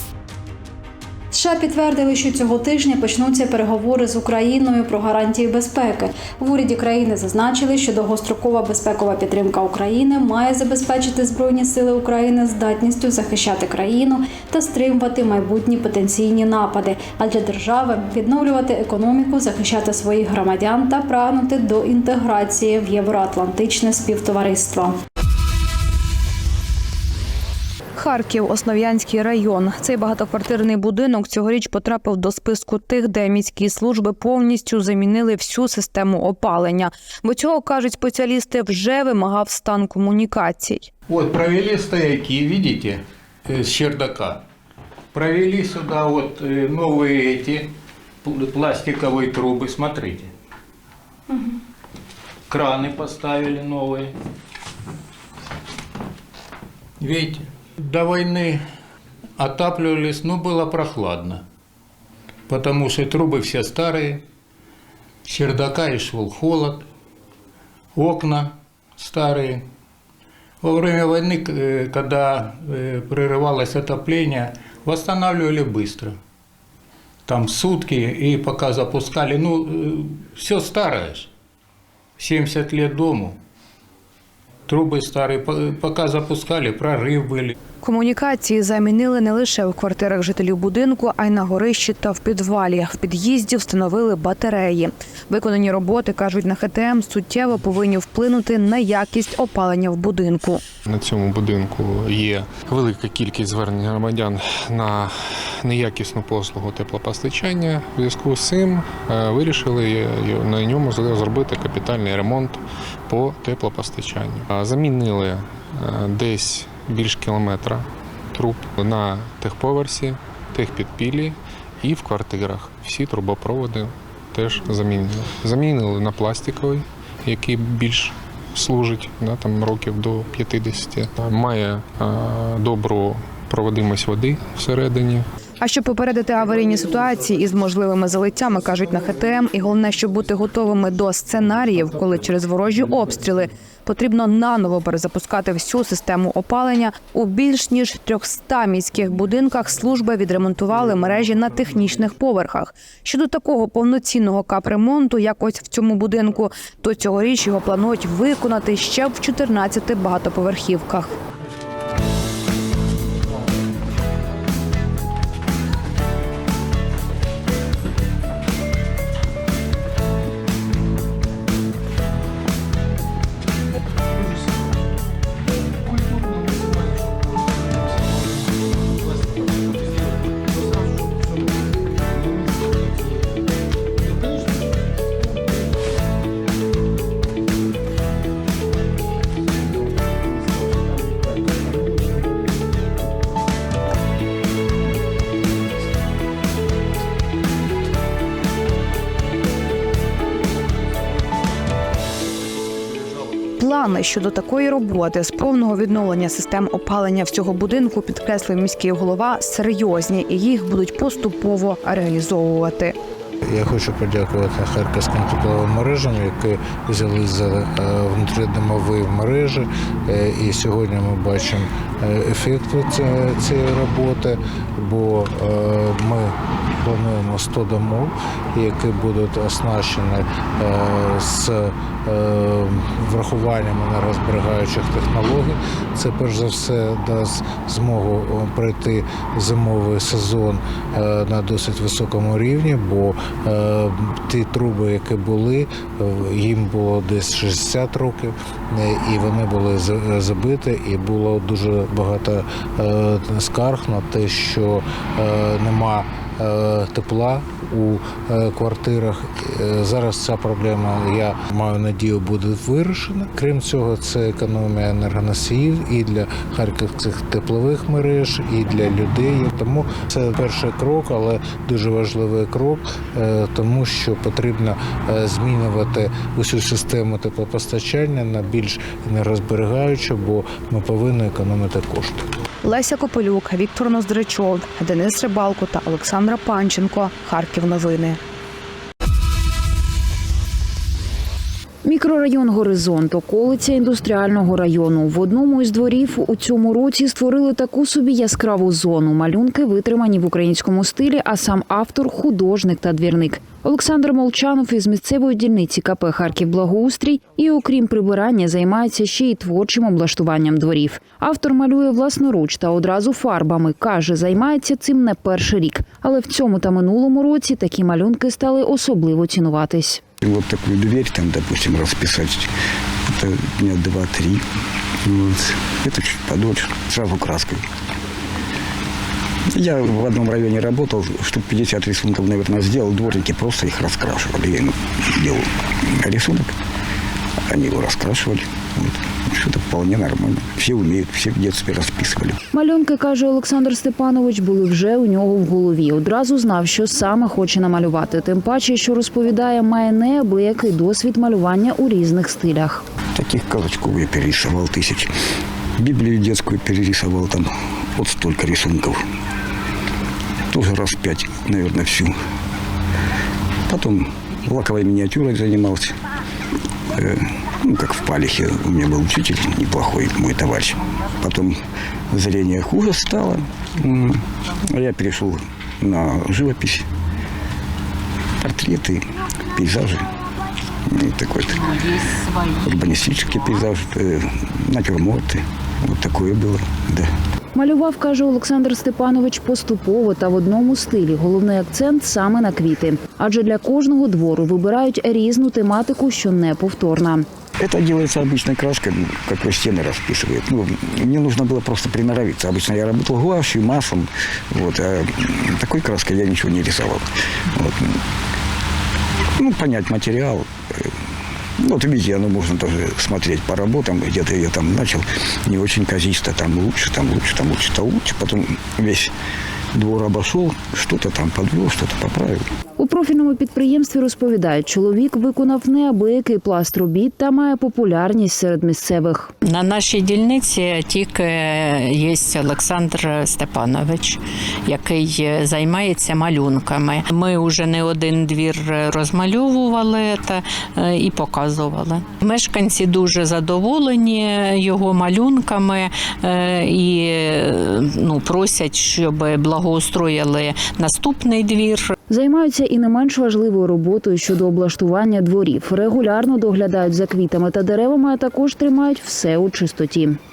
США підтвердили, що цього тижня почнуться переговори з Україною про гарантії безпеки. В уряді країни зазначили, що довгострокова безпекова підтримка України має забезпечити збройні сили України здатністю захищати країну та стримувати майбутні потенційні напади, а для держави відновлювати економіку, захищати своїх громадян та прагнути до інтеграції в євроатлантичне співтовариство. Харків, Основ'янський район. Цей багатоквартирний будинок цьогоріч потрапив до списку тих, де міські служби повністю замінили всю систему опалення. Бо цього кажуть спеціалісти, вже вимагав стан комунікацій. От провели стояки, бачите, е, з чердака. Провели сюди от е, нові ці пластикові труби. смотрите. Крани поставили нові. Видите? До войны отапливались, но было прохладно. Потому что трубы все старые, чердака и шел холод, окна старые. Во время войны, э, когда э, прерывалось отопление, восстанавливали быстро. Там сутки, и пока запускали, ну, все старое ж. 70 лет дому. Трубы старые, по- пока запускали, прорыв были. Комунікації замінили не лише в квартирах жителів будинку, а й на горищі та в підвалі. В під'їзді встановили батареї. Виконані роботи кажуть на ХТМ суттєво повинні вплинути на якість опалення в будинку. На цьому будинку є велика кількість звернень громадян на неякісну послугу теплопостачання. У зв'язку з цим е, вирішили на ньому зробити капітальний ремонт по теплопостачанню. Замінили е, десь більш кілометра труб на техповерсі, техпідпіллі і в квартирах. Всі трубопроводи теж замінили. Замінили на пластиковий, який більш служить да, там років до 50. Має е, добру проводимость води всередині. А щоб попередити аварійні ситуації із можливими залиттями, кажуть на ХТМ, і головне, щоб бути готовими до сценаріїв, коли через ворожі обстріли потрібно наново перезапускати всю систему опалення. У більш ніж 300 міських будинках служби відремонтували мережі на технічних поверхах. Щодо такого повноцінного капремонту, якось в цьому будинку, то цьогоріч його планують виконати ще в 14 багатоповерхівках. Плани щодо такої роботи з повного відновлення систем опалення всього будинку підкреслив міський голова серйозні, і їх будуть поступово реалізовувати. Я хочу подякувати харківським тепловим мережам, які взяли за е, внутрідомові мережі. Е, І сьогодні ми бачимо е, ефект цієї- роботи, бо ми плануємо 100 домов, які будуть оснащені з врахуванням енергозберігаючих технологій. Це перш за все дасть змогу пройти зимовий сезон на досить високому рівні, бо ті труби, які були, е, їм було десь 60 років, е, і вони були за- забиті, і було дуже багато е, скарг на те, що е, нема е, тепла у е, квартирах. Е, Зараз ця проблема, я маю надію, буде вирішена. Крім цього, це економія енергоносіїв і для харківських теплових мереж, і для людей. Тому це перший крок, але дуже важливий крок, е, тому що потрібно е, змінювати усю систему теплопостачання на більш енергозберігаючу, бо ми повинні економити кошти. Леся Копилюк, Віктор Ноздрачов, Денис Рибалко та Олександра Панченко. Харків новини. Мікрорайон Горизонт, околиця індустріального району. В одному із дворів у цьому році створили таку собі яскраву зону. Малюнки витримані в українському стилі, а сам автор художник та двірник. Олександр Молчанов із місцевої дільниці КП Харків Благоустрій і, окрім прибирання, займається ще й творчим облаштуванням дворів. Автор малює власноруч та одразу фарбами. каже, займається цим не перший рік. Але в цьому та минулому році такі малюнки стали особливо цінуватись. Вот такую дверь там, допустим, расписать, это дня два-три. Вот. Это чуть подольше, сразу краской. Я в одном районе работал, штук 50 рисунков, наверное, сделал. Дворники просто их раскрашивали. Я им делал рисунок, они его раскрашивали. Вот. Что-то вполне нормально. Все умеют, все в детстве расписывали. Малюнки, каже Олександр Степанович, були вже у нього в голові. Одразу знав, що саме хоче намалювати. Тим паче, що розповідає, має неабиякий досвід малювання у різних стилях. Таких казачков я перерисовал тысяч. Библию детскую перерисовал там вот столько рисунков. Тоже раз пять, наверное, всю. Потом лаковой миниатюрой занимался. Э, ну, как в Палихе. У меня был учитель неплохой, мой товарищ. Потом зрение хуже стало. А Я перешел на живопись. Портреты, пейзажи. Ну, Такой урбанистический пейзаж, э, натюрморты. Вот такое было, да. Малював, каже Олександр Степанович, поступово та в одному стилі. Головний акцент саме на квіти. Адже для кожного двору вибирають різну тематику, що не повторна. Это делается обычной краской, ну, как вы стены расписывают. Ну, мне нужно было просто приноровиться. Обычно я работал гуашью, маслом. Вот, а такой краской я ничего не рисовал. Вот. Ну, понять материал, э, Ну, вот видите, оно можно тоже смотреть по работам. Где-то я там начал не очень казисто, там лучше, там лучше, там лучше, там лучше. Потом весь двор обошел, что-то там подвел, что-то поправил. У профільному підприємстві розповідають, чоловік виконав неабиякий пласт робіт та має популярність серед місцевих. На нашій дільниці тільки є Олександр Степанович, який займається малюнками. Ми вже не один двір розмальовували та е, і показували. Мешканці дуже задоволені його малюнками е, і е, ну, просять, щоб благоустроїли наступний двір. Займаються і не менш важливою роботою щодо облаштування дворів. Регулярно доглядають за квітами та деревами, а також тримають все у чистоті.